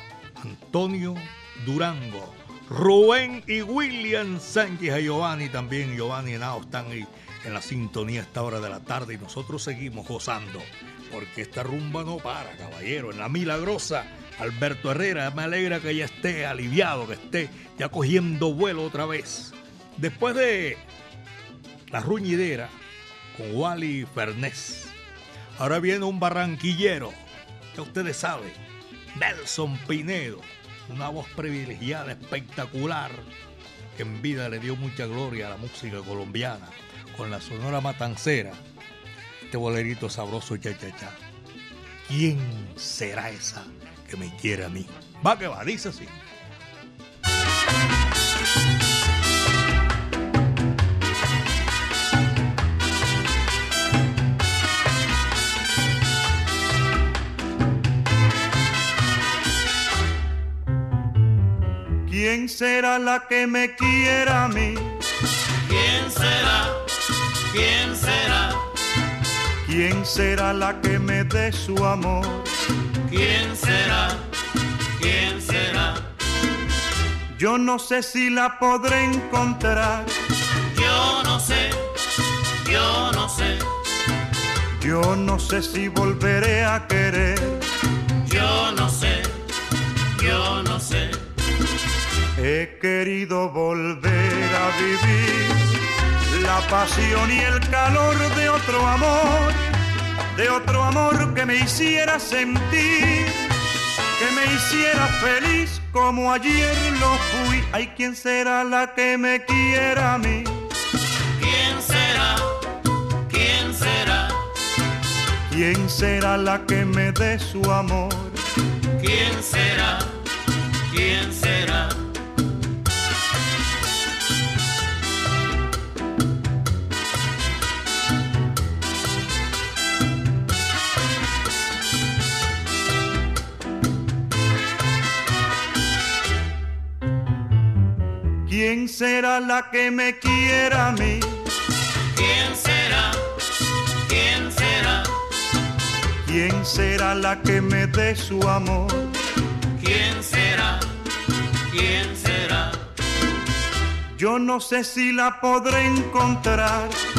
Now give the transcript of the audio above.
Antonio Durango, Rubén y William Sánchez, a Giovanni también, Giovanni y Nao están ahí en la sintonía a esta hora de la tarde y nosotros seguimos gozando, porque esta rumba no para, caballero, en la milagrosa. Alberto Herrera, me alegra que ya esté aliviado, que esté ya cogiendo vuelo otra vez. Después de la ruñidera con Wally Fernés, ahora viene un barranquillero, que ustedes saben, Nelson Pinedo, una voz privilegiada, espectacular, que en vida le dio mucha gloria a la música colombiana con la sonora matancera, este bolerito sabroso cha cha cha. ¿Quién será esa que me quiere a mí? Va que va, dice así. ¿Quién será la que me quiera a mí? ¿Quién será? ¿Quién será? ¿Quién será la que me dé su amor? ¿Quién será? ¿Quién será? Yo no sé si la podré encontrar. Yo no sé, yo no sé. Yo no sé si volveré a querer. Yo no sé, yo no sé. He querido volver a vivir la pasión y el calor de otro amor, de otro amor que me hiciera sentir, que me hiciera feliz como ayer lo fui. Hay quien será la que me quiera a mí. ¿Quién será? ¿Quién será? ¿Quién será la que me dé su amor? ¿Quién será? ¿Quién será? ¿Quién será la que me quiera a mí? ¿Quién será? ¿Quién será? ¿Quién será la que me dé su amor? ¿Quién será? ¿Quién será? Yo no sé si la podré encontrar.